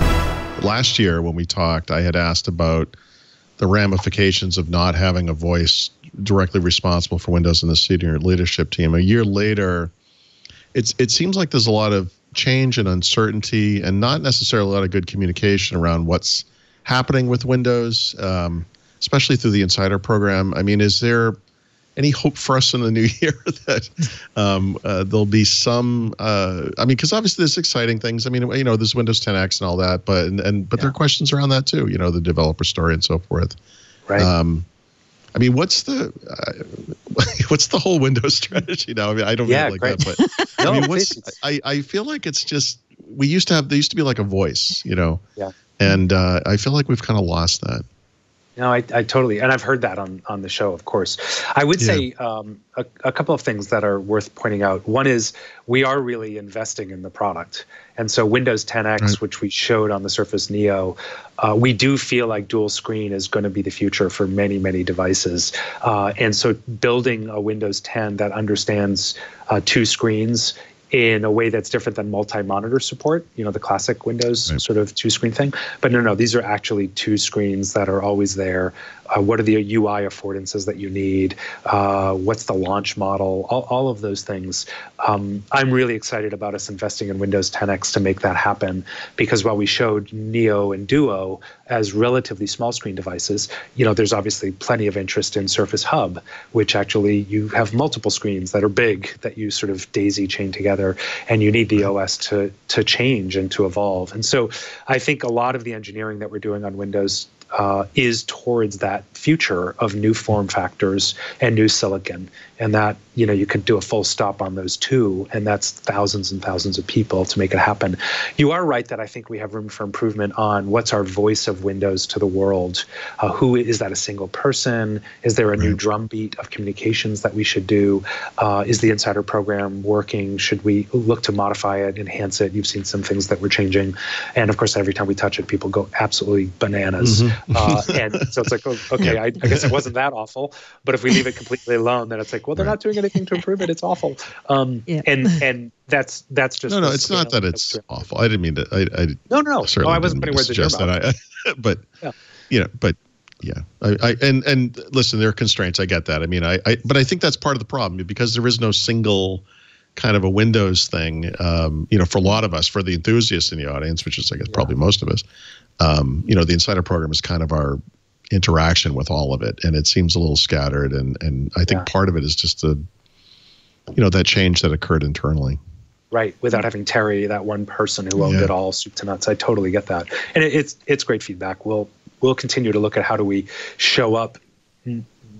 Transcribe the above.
Last year, when we talked, I had asked about the ramifications of not having a voice directly responsible for Windows in the senior leadership team. A year later, it's it seems like there's a lot of change and uncertainty, and not necessarily a lot of good communication around what's happening with Windows, um, especially through the Insider program. I mean, is there any hope for us in the new year that um, uh, there'll be some? Uh, I mean, because obviously there's exciting things. I mean, you know, there's Windows 10X and all that, but and, and but yeah. there are questions around that too. You know, the developer story and so forth. Right. Um, I mean, what's the uh, what's the whole Windows strategy now? I mean, I don't yeah, like great. that, but no, I mean, what's I, I feel like it's just we used to have there used to be like a voice, you know. Yeah. And uh, I feel like we've kind of lost that. No, I, I totally, and I've heard that on, on the show, of course. I would yeah. say um, a, a, couple of things that are worth pointing out. One is we are really investing in the product. And so Windows 10X, right. which we showed on the Surface Neo, uh, we do feel like dual screen is going to be the future for many, many devices. Uh, and so building a Windows 10 that understands uh, two screens in a way that's different than multi-monitor support, you know, the classic Windows right. sort of two-screen thing. But no, no, these are actually two screens that are always there. Uh, what are the UI affordances that you need? Uh, what's the launch model? All, all of those things. Um, I'm really excited about us investing in Windows 10X to make that happen because while we showed Neo and Duo as relatively small screen devices, you know, there's obviously plenty of interest in Surface Hub, which actually you have multiple screens that are big that you sort of daisy chain together, and you need the OS to to change and to evolve. And so I think a lot of the engineering that we're doing on Windows uh, is towards that future of new form factors and new silicon. And that you know you could do a full stop on those two and that's thousands and thousands of people to make it happen. You are right that i think we have room for improvement on what's our voice of windows to the world. Uh, who is that a single person? Is there a new drumbeat of communications that we should do? Uh, is the insider program working? Should we look to modify it enhance it? You've seen some things that we're changing. And of course every time we touch it people go absolutely bananas. Mm-hmm. Uh, and so it's like oh, okay I, I guess it wasn't that awful but if we leave it completely alone then it's like well, they're not doing anything to improve it. It's awful. Um, yeah. And and that's that's just no, no. It's not that it's awful. I didn't mean to. I, I no, no. Certainly no, I wasn't putting words in your mouth. I, but yeah. you know, but yeah, I, I and and listen, there are constraints. I get that. I mean, I, I but I think that's part of the problem because there is no single kind of a Windows thing. Um, you know, for a lot of us, for the enthusiasts in the audience, which is I guess yeah. probably most of us, um, you know, the Insider program is kind of our interaction with all of it, and it seems a little scattered. And and I think yeah. part of it is just the, you know, that change that occurred internally. Right, without having Terry, that one person who owned yeah. it all, soup to nuts. I totally get that, and it, it's it's great feedback. We'll we'll continue to look at how do we show up